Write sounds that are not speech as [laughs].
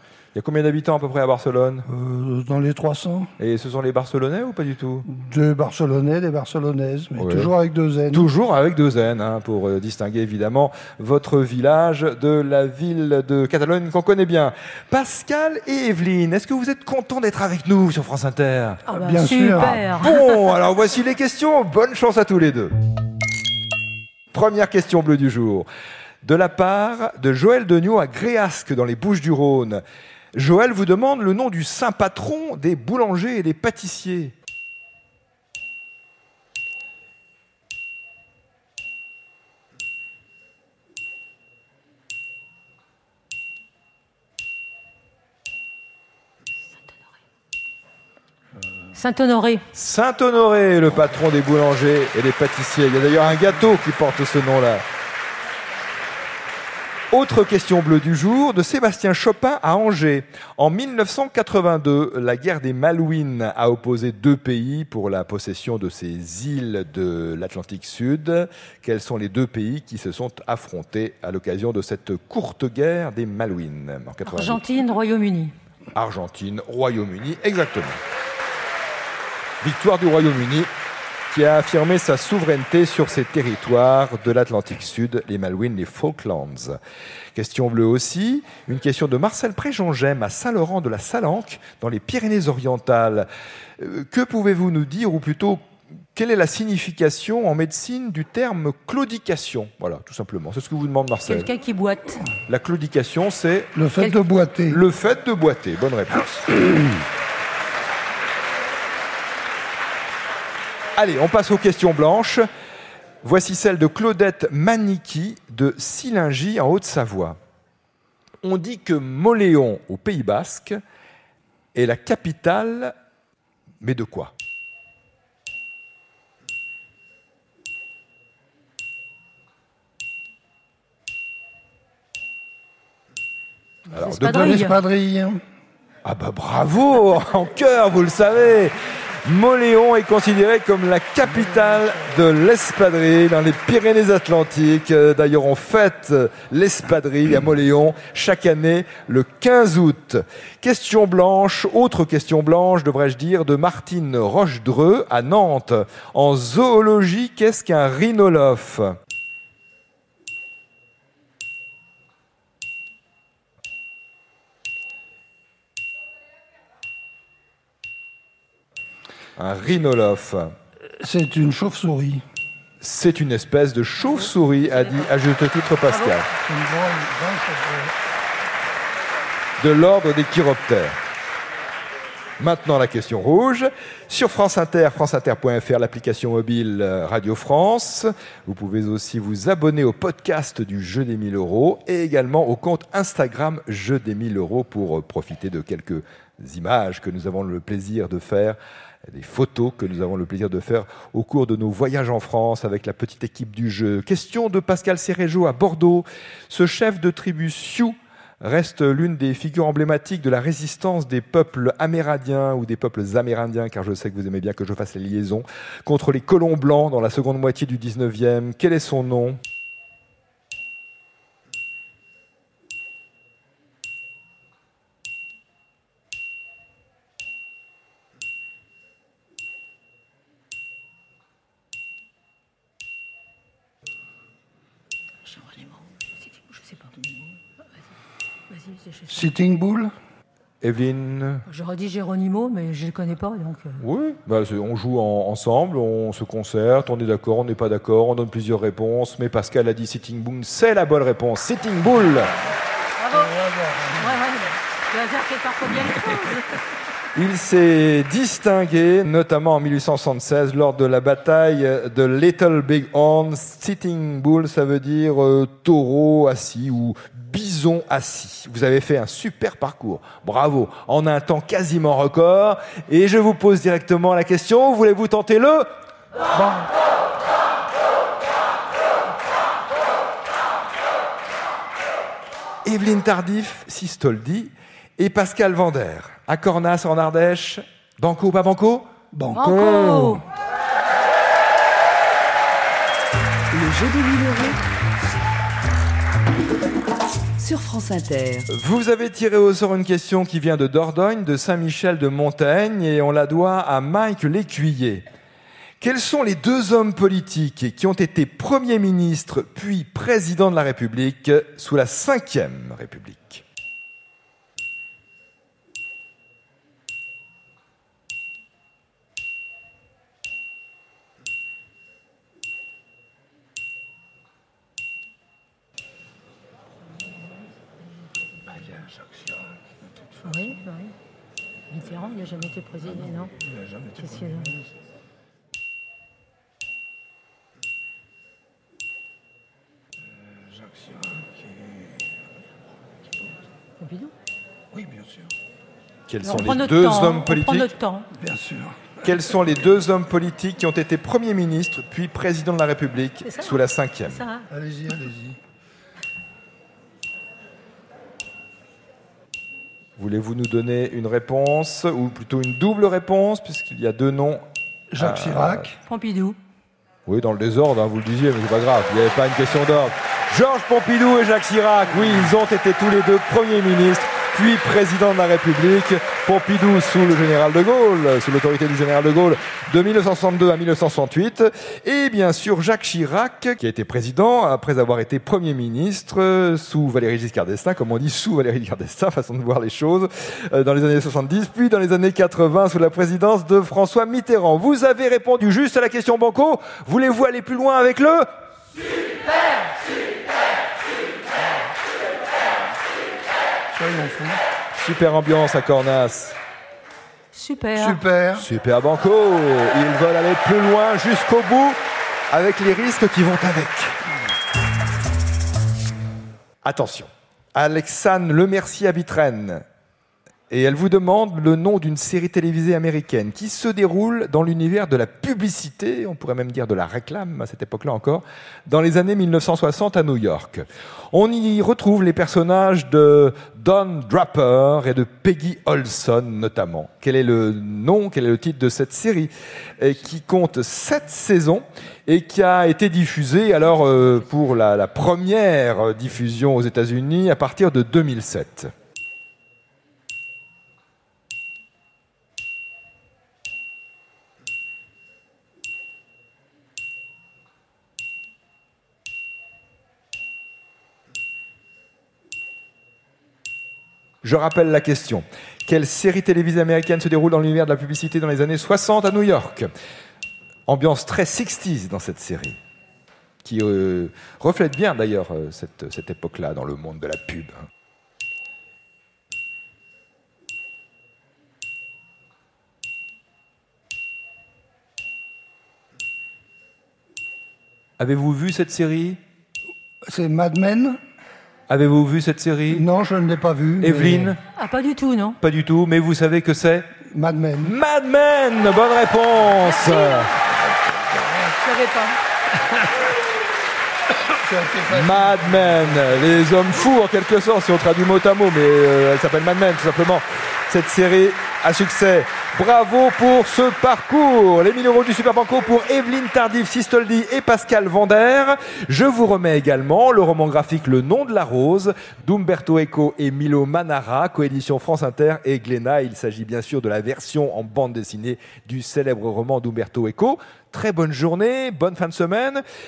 Il y a combien d'habitants à peu près à Barcelone? Euh, dans les 300, Et ce sont les Barcelonais ou pas du tout? Deux Barcelonais, des Barcelonaises, mais toujours avec deux N. Toujours avec deux N, hein, pour euh, distinguer évidemment votre village de la ville de Catalogne qu'on connaît bien. Pascal et Evelyne, est-ce que vous êtes contents d'être avec nous sur France Inter? Ah bah, Bien sûr. super. Bon, alors voici les questions. Bonne chance à tous les deux. Première question bleue du jour. De la part de Joël Degnaud à Gréasque, dans les Bouches-du-Rhône. Joël vous demande le nom du saint patron des boulangers et des pâtissiers. Saint-Honoré. Saint-Honoré, le patron des boulangers et des pâtissiers. Il y a d'ailleurs un gâteau qui porte ce nom-là. Autre question bleue du jour de Sébastien Chopin à Angers. En 1982, la guerre des Malouines a opposé deux pays pour la possession de ces îles de l'Atlantique Sud. Quels sont les deux pays qui se sont affrontés à l'occasion de cette courte guerre des Malouines en 82? Argentine, Royaume-Uni. Argentine, Royaume-Uni, exactement. Victoire du Royaume-Uni qui a affirmé sa souveraineté sur ses territoires de l'Atlantique Sud, les Malouines, les Falklands. Question bleue aussi, une question de Marcel Préjongem à Saint-Laurent de la Salanque, dans les Pyrénées-Orientales. Euh, que pouvez-vous nous dire, ou plutôt quelle est la signification en médecine du terme claudication? Voilà, tout simplement. C'est ce que vous demande Marcel. Quelqu'un qui boite. La claudication, c'est Le fait de boiter. le fait de boiter. Bonne réponse. [coughs] Allez, on passe aux questions blanches. Voici celle de Claudette Maniki de Silingy en Haute-Savoie. On dit que Moléon au Pays Basque est la capitale, mais de quoi? Alors, de- De Espadrille. l'espadrille. Ah bah bravo, [laughs] en cœur, vous le savez. Moléon est considéré comme la capitale de l'espadrille dans les Pyrénées-Atlantiques. Euh, D'ailleurs, on fête l'espadrille à Moléon chaque année le 15 août. Question blanche, autre question blanche, devrais-je dire, de Martine Rochdreux à Nantes. En zoologie, qu'est-ce qu'un rhinolophe? Un rhinolophe. C'est une chauve-souris. C'est une espèce de chauve-souris, a dit à juste titre Pascal, de l'ordre des chiroptères. Maintenant la question rouge. Sur France Inter, franceinter.fr, l'application mobile euh, Radio France. Vous pouvez aussi vous abonner au podcast du Jeu des 1000 euros et également au compte Instagram Jeu des 1000 euros pour euh, profiter de quelques images que nous avons le plaisir de faire, des photos que nous avons le plaisir de faire au cours de nos voyages en France avec la petite équipe du jeu. Question de Pascal Céréjo à Bordeaux. Ce chef de tribu Sioux reste l'une des figures emblématiques de la résistance des peuples amérindiens ou des peuples amérindiens, car je sais que vous aimez bien que je fasse les liaisons, contre les colons blancs dans la seconde moitié du 19e. Quel est son nom? Sitting Bull Evelyne J'aurais dit Géronimo, mais je ne le connais pas, donc. euh, Oui, bah, on joue en- ensemble, on se concerte, on est d'accord, on n'est pas d'accord, on donne plusieurs réponses, mais Pascal a dit Sitting Bull, c'est la bonne réponse. Sitting Bull Bravo Ouais, ouais. Le hasard fait parfois bien les choses. Il s'est distingué, notamment en 1876, lors de la bataille de Little Big Horn. Sitting Bull, ça veut dire euh, taureau assis ou bison assis. Vous avez fait un super parcours. Bravo. En un temps quasiment record. Et je vous pose directement la question. Voulez-vous tenter le Evelyne Tardif, Sistoldi et Pascal Vander. À Cornas en Ardèche. Banco ou pas banco? Banco. Banco Le jeu des 1000 euros sur France Inter. Vous avez tiré au sort une question qui vient de Dordogne, de Saint-Michel de Montaigne, et on la doit à Mike Lécuyer. Quels sont les deux hommes politiques qui ont été Premier ministre puis Président de la République sous la Ve République? Mitterrand, il n'a jamais été président, non Qu'est-ce qu'il y a Pompidou Oui, bien sûr. Quels On sont les deux temps, hommes On prend politiques notre temps. Bien sûr. Quels sont les deux hommes politiques qui ont été Premier ministre puis Président de la République sous la hein Allez-y, allez-y. Voulez-vous nous donner une réponse, ou plutôt une double réponse, puisqu'il y a deux noms Jacques Ah. Chirac. Pompidou. Oui, dans le désordre, hein, vous le disiez, mais c'est pas grave, il n'y avait pas une question d'ordre. Georges Pompidou et Jacques Chirac, oui, ils ont été tous les deux premiers ministres puis président de la République. Pompidou sous le général de Gaulle, sous l'autorité du général de Gaulle, de 1962 à 1968. Et bien sûr Jacques Chirac, qui a été président après avoir été Premier ministre sous Valéry Giscard d'Estaing, comme on dit sous Valéry Giscard d'Estaing, [laughs] façon de voir les choses, euh, dans les années 70, puis dans les années 80 sous la présidence de François Mitterrand. Vous avez répondu juste à la question Banco. Voulez-vous aller plus loin avec le? Super, super, super, ambiance à Cornas. Super. Super. Super Banco. Ils veulent aller plus loin jusqu'au bout avec les risques qui vont avec. Attention. Alexandre Lemercier à et elle vous demande le nom d'une série télévisée américaine qui se déroule dans l'univers de la publicité, on pourrait même dire de la réclame à cette époque-là encore, dans les années 1960 à New York. On y retrouve les personnages de Don Draper et de Peggy Olson notamment. Quel est le nom, quel est le titre de cette série qui compte sept saisons et qui a été diffusée alors euh, pour la, la première diffusion aux États-Unis à partir de 2007. Je rappelle la question. Quelle série télévisée américaine se déroule dans l'univers de la publicité dans les années 60 à New York? Ambiance très 60s dans cette série, qui euh, reflète bien d'ailleurs euh, cette, cette époque-là dans le monde de la pub. Avez-vous vu cette série? C'est Mad Men? Avez-vous vu cette série? Non, je ne l'ai pas vue. Evelyne? Ah, pas du tout, non Pas du tout, mais vous savez que c'est Mad Men. Mad Men Bonne réponse Je savais pas. Mad Men, les hommes fous en quelque sorte, si on traduit mot à mot, mais euh, elle s'appelle Mad Men tout simplement. Cette série à succès. Bravo pour ce parcours. Les 1000 euros du Super Banco pour Evelyne Tardif Sistoldi et Pascal Vander. Je vous remets également le roman graphique Le nom de la rose d'Umberto Eco et Milo Manara, coédition France Inter et Glénat. Il s'agit bien sûr de la version en bande dessinée du célèbre roman d'Umberto Eco. Très bonne journée, bonne fin de semaine.